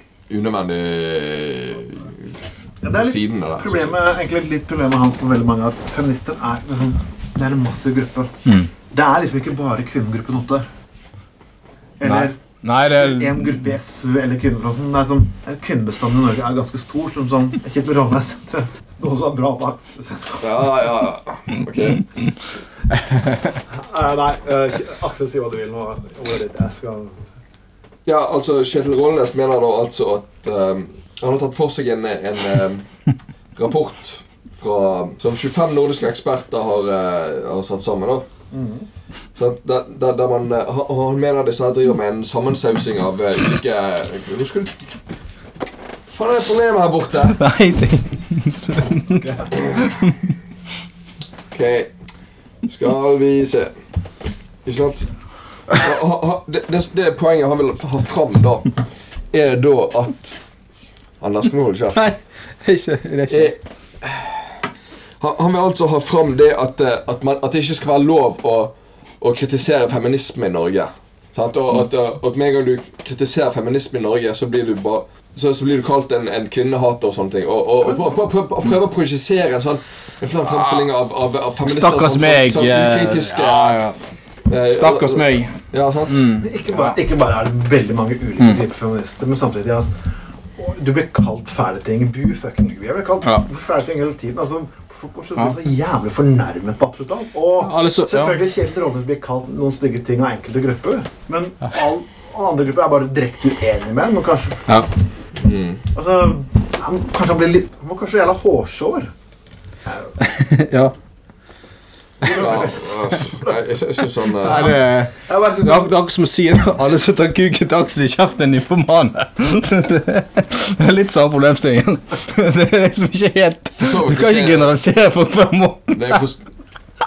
unødvendig Ja, det på er litt siden av det. problemet, egentlig litt problemet hans for veldig mange at feminister er liksom, det er en massiv gruppe. Mm. Det er liksom ikke bare kvinnegruppen Ottar. Eller Nei, det er en gruppe i SU eller kvinner. og sånn. Det er sånn, Kvinnebestanden i Norge er ganske stor. Som sånn Kjetil Rollnes. Noen som er bra bak. Ja, ja, ja. Ok. Eh, nei, Aksel, si hva du vil nå. Ordet ditt. Jeg skal Ja, altså, Kjetil Rollnes mener da altså at ehm, han har tatt for seg en, en ehm, rapport fra, som 25 nordiske eksperter har, eh, har satt sammen. da. Mhm. Så at der, der, der man, eh, ha- han mener disse her driver med en sammensausing av eh, ulike Nå skal du Faen, er det problemet her borte? Nei, det Ok, skal vi se Ikke sant? Ha, ha, ha, det, det, det poenget han vil ha fram da Er da at Anders, skal du holde kjeft? Nei, det er ikke det. Er ikke. Eh, Han, han vil altså ha fram det at, eh, at, man, at det ikke skal være lov å, å kritisere feminisme i Norge. Sant? Og at, eh, at med en gang du kritiserer feminisme i Norge, så blir du bare så, så blir du kalt en, en kvinnehater og sånne ting. Og, og, og prø- prø- prø- prø- prøver å projisere en sånn, en sånn fremstilling av, av, av feminister Stakkars som- meg. som, som eh, ukritiske. Ja, ja. sånn- eh, Stakkars meg. Mm. Ja, sant? Ikke bare, ikke bare er det veldig mange ulike typer feminister, men samtidig altså, og Du blir kalt fæle ting. Bu fucking Vi blir kalt Ja. fæle ting hele tiden. altså Folk blir så- så jævlig fornærmet på absolutt alt. Og Alle så- ja. selvfølgelig Kjell Rånes blir kalt noen stygge ting av enkelte grupper. Men all, andre grupper er bare direkte uenige med ham. og Kanskje, Ja. altså, han, kanskje han blir litt Han var kanskje jævla hårsår. ja. Ja, altså, jeg jeg, jeg syns han Nei, eh, det er Jeg bare synes, det er ak- det er akkurat som å si at alle som tar kuken til Aksel i kjeften, er nymfomane. Det er litt samme problemstillingen. Det er liksom ikke helt så Du vidt kan ikke- ikke generalisere folk på den måten. Det er jo for-